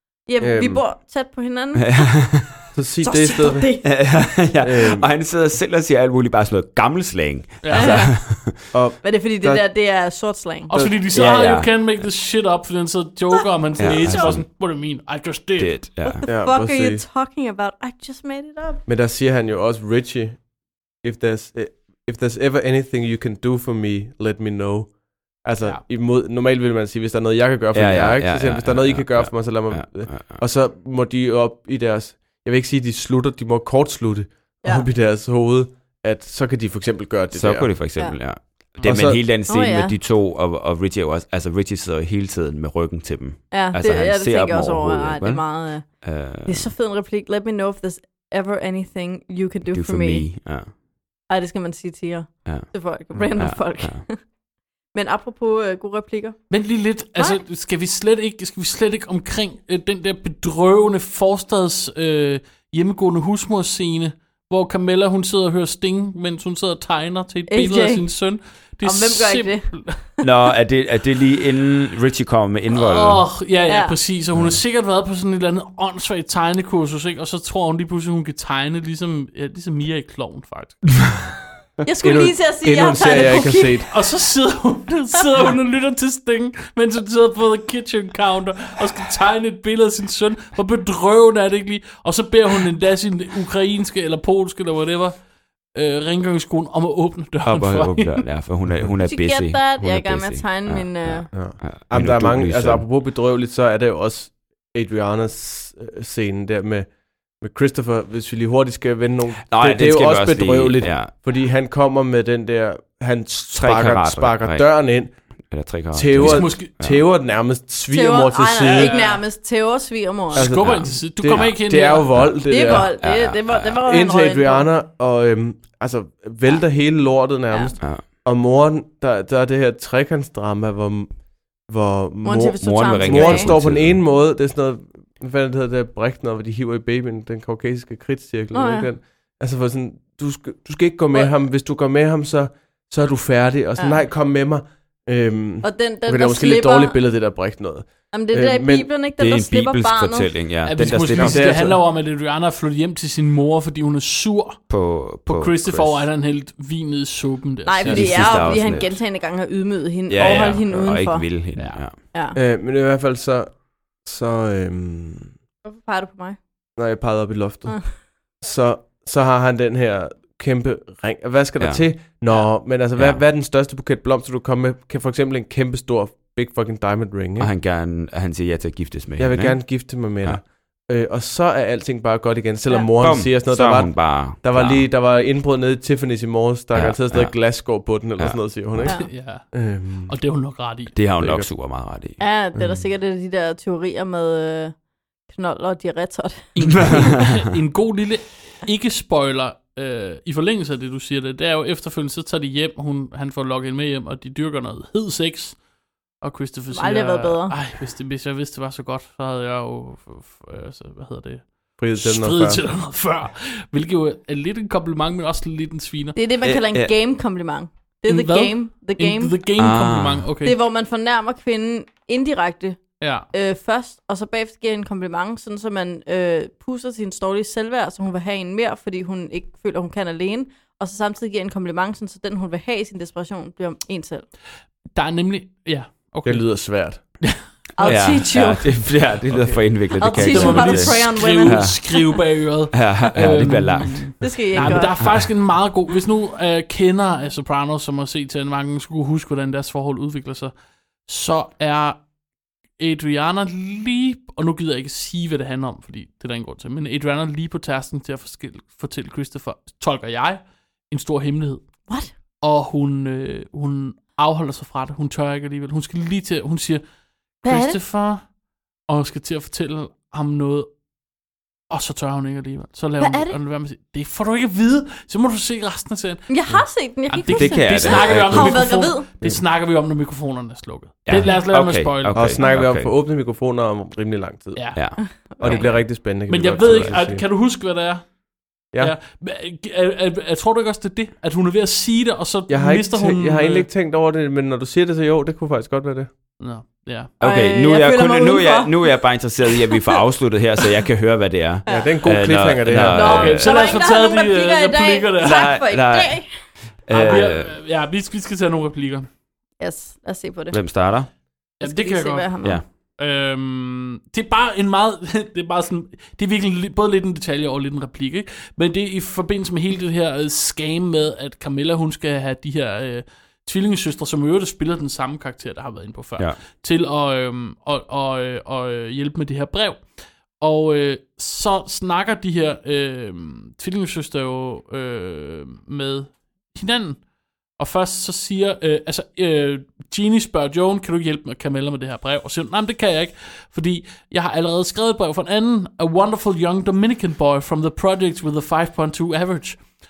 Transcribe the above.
Ja, vi Øhm. bor tæt på hinanden. Så sig Så det i sætter stedet. det. ja. Øhm. Og han sidder selv og siger alt muligt, bare sådan noget gammel slang. Ja. Altså. Og Men det er fordi, det Der- der, det er sort slang. Også fordi de siger, Ja, yeah, ja. you can't make this shit up, fordi han sidder og joker om hans Ja, næse, altså. og sådan, what do you mean, I just did. Det, ja. ja, Fuck are you præcis. talking about? I just made it up. Men der siger han jo også, Richie, if there's, eh, if there's ever anything you can do for me, let me know. Altså, Ja. ja. imod, normalt vil man sige, hvis der er noget, jeg kan gøre for Ja, jer, ja, ikke? ja, Så siger han, ja, hvis der er noget, I ja, kan gøre ja, for mig, så lad mig... Ja, ja, ja. Og så må de op i deres... Jeg vil ikke sige, at de slutter, de må kortslutte Ja. ja. op i deres hoved, at så kan de for eksempel gøre det så der. kunne det for eksempel, ja. Det Og er så- med hele den scene Nå, ja. med de to, og, og Richie er jo også, altså Richie sidder jo hele tiden med ryggen til dem. Ja, Altså, det, han ja, det ser tænker dem jeg også over. overhovedet, Ej, ikke, det er vel? meget... øh, Uh, Det er så fed en replik. Let me know if there's ever anything you can do, do for, me. Ja. Ej, det skal man sige til jer. Ja. Til folk. Random Ja, folk. ja. Men apropos øh, gode replikker. Men lige lidt, altså, skal vi slet ikke, skal vi slet ikke omkring øh, den der bedrøvende forstads øh, hjemmegående husmorscene, hvor Camilla, hun sidder og hører Sting, mens hun sidder og tegner til et AJ. billede af sin søn. Det Og hvem gør ikke det? Nå, er det, er det lige inden Richie kommer med indvoldet? Oh. Åh, oh, ja, ja, Ja. præcis. Og hun har sikkert været på sådan et eller andet åndssvagt tegnekursus, ikke? Og så tror hun lige pludselig, hun kan tegne ligesom, ja, ligesom Mia i Kloven, faktisk. Jeg skulle lige til at sige, at jeg Endnu har en serie, jeg tegnet ikke har kroki. set. Og så sidder hun, sidder hun og lytter til Sting, mens hun sidder på the kitchen counter og skal tegne et billede af sin søn. Hvor bedrøvende er det ikke lige? Og så beder hun endda sin ukrainske eller polske eller whatever øh, rengøringskone om at åbne døren Op og for åbne hende. døren, ja, for hun er, hun er Did you busy. get that? Hun Jeg er er i gang med at busy. tegne min, øh, ja. ja. Jamen, Min der er uduelige mange, altså søn. apropos bedrøveligt, så er det jo også Adrianas øh, scene der med, med Christopher, hvis vi lige hurtigt skal vende nogle. Nå, ja, det, det er skal jo vi også lige- bedrøveligt, Ja, fordi han kommer med den der, han sparker, karat, sparker rigtig. døren ind, eller tre karat. tæver, skal måske- tæver nærmest svigermor til ej, nej, side. ikke nærmest. Tæver svigermor. Altså, Skubber ja. hende til side. Du Det- kommer ikke ind Det her. er jo vold, det, Det er der. vold. Det, det, var, det var, han Indtil røg ind på. Adriana, og øhm, altså, vælter hele lortet nærmest. Ja. Og moren, der, der er det her trekantsdrama, hvor, hvor Moren til, mor, hvis du moren tager vil ham ringe Moren Ja. tilbage. står på den ene måde, det er sådan noget, hvad fanden hedder det, bræk, når de hiver i babyen, den kaukasiske kridtcirkel, Nå, oh, ja. ja. den. Altså for sådan, du skal, du skal ikke gå med ham, hvis du går med ham, så, så er du færdig, og sådan, Ja. ja. nej, kom med mig. Øhm, Og den, den okay, det der er måske lidt slipper... dårligt billede, det der bræk noget. Jamen, det er Øh, der i men Bibelen, ikke? Den, Det er der en slipper bibelsk barnet. fortælling, ja. Ja, den, der stiller sige, det altså- handler jo om, at Adriana er flyttet hjem til sin mor, fordi hun er sur på, på, på Christopher, Chris. og at han hældt vin ned i suppen der. Nej, Ja, fordi det det er sidste jo, fordi han afsnit. gentagende gange har ydmyget hende ja, og ja, holdt hende og udenfor. ikke vil hende. Ja. Ja. Ja. Øh, men i hvert fald så, så øhm, Hvorfor peger du på mig? når jeg pegede op i loftet, Ah. så, så har han den her kæmpe ring. Hvad skal der Ja. til? Nå, Ja. men altså, hvad, Ja. hvad er den største buket blomster, du kan komme med? Kan for eksempel en kæmpe stor big fucking diamond ring, ikke? Og han, gerne, og han siger ja til at giftes med Jeg vil hende, gerne gifte mig med dig. Øh, og så er alting bare godt igen, selvom Ja. ja. moren Bum, siger sådan noget. så Der er var, hun bare der var klar. lige der var indbrud nede i Tiffany's i morges, der er Ja, garanteret stadig ja. glasskår på den, eller Ja. sådan noget, siger hun, ikke? ja. Øhm, Og det er hun nok ret i. Det har hun nok Sikkert. super meget ret i. Ja, det er der sikkert det er de der teorier med øh, knolder og diarretot. en, en god lille ikke-spoiler øh, i forlængelse af det, du siger det, det er jo efterfølgende, så tager de hjem, hun, han får logget med hjem, og de dyrker noget hed sex, og Christopher Det siger... har aldrig været bedre. Ej, hvis, det, hvis jeg vidste, det var så godt, så havde jeg jo... f- f- altså, hvad hedder det? frihed til den og Strid før. til noget før. Hvilket jo er lidt en kompliment, men også lidt en sviner. Det er det, man Øh, kalder en ja. game-kompliment. Det er En the hvad? game. The game. En, the game Ah. kompliment, okay. Det er, hvor man fornærmer kvinden indirekte ja. øh, først, og så bagefter giver en kompliment, sådan så man øh, puster sin dårlige selvværd, så hun vil have en mere, fordi hun ikke føler, hun kan alene, og så samtidig giver en kompliment, sådan så den, hun vil have i sin desperation, bliver en selv. Der er nemlig... Ja, okay. Det lyder svært. I'll ja, teach you. Ja, det, ja, det lyder for indviklet. Det I'll kan jeg ikke teach you how holde til. to pray Øhm, on women. skrive, skrive bag øret. Øhm, Ja, ja, det bliver langt. Det skal I ikke Nej, men der gøre. er faktisk en meget god... Hvis nu øh, kender af Sopranos, som har set til en mange, skulle kunne huske, hvordan deres forhold udvikler sig, så er Adriana lige... Og nu gider jeg ikke sige, hvad det handler om, fordi det er der ingen grund til. Men Adriana er lige på tasken til at forskille, fortælle Christopher, tolker jeg, en stor hemmelighed. What? Og hun, øh, hun afholder sig fra det. Hun tør ikke alligevel. Hun skal lige til... Hun siger, Hvad er det? Christopher, og skal til at fortælle ham noget, og så tør hun ikke alligevel. Så laver Hvad hun er det? det? Og lader være med at sige, det får du ikke at vide, så må du se resten af serien. Men Jeg har set den, jeg Jamen, kan ikke det huske kan jeg det da. snakker vi om, Har når hun været mikrofon- gravid? Mm. Det snakker vi om, når mikrofonerne er slukket. Ja. Det, lad os lade okay, med at spoil. Okay. Og så snakker vi om okay. for åbne mikrofoner om rimelig lang tid. Ja. Ja. Og det bliver rigtig spændende. kan Men vi jeg godt ved sidde ikke, og at, sige. kan du huske, hvad det er? Ja. Men, Er, er, er, tror du ikke også, det er det? At hun er ved at sige det, og så Jeg har, ikke mister tæ- hun... jeg har egentlig øh, ikke tænkt over det, men når du siger det, så jo, det kunne faktisk godt være det. Nå, ja. Okay, Ej, nu er jeg jeg, føler kun, mig nu, er jeg, udenfor. nu er jeg bare interesseret i, at vi får afsluttet her, så jeg kan høre, hvad det er. Ja, det er en god Øh, cliffhanger, det når- her. når- Nå, okay, så Der lad var os ikke- få der taget var de nogen øh, replikker i dag. replikker der. Tak for i Nej, nej. dag. Ej, Øh, ja, ja, vi, vi skal tage nogle replikker. Yes, lad os se på det. hvem starter? Jeg Altså, Jamen, skal det kan lige jeg se, godt. hvad har med. Ja. Øhm, det er bare en meget, det er bare sådan, det er virkelig li- både lidt en detalje og lidt en replik, ikke? Men det er i forbindelse med hele det her øh, scam med, at Camilla, hun skal have de her øh, tvillingesøstre, som i øvrigt spiller den samme karakter, der har været inde på før, Ja. til at, øhm, og, og, øh, og, øh, hjælpe med det her brev. Og øh, så snakker de her øh, tvillingesøstre jo øh, med hinanden, og først så siger, øh, altså, øh, Jeannie spørger Joan, kan du ikke hjælpe med Camilla med det her brev? Og siger, hun, nej, men det kan jeg ikke, fordi jeg har allerede skrevet et brev for en anden, A Wonderful Young Dominican Boy from the Project with a 5.2 Average.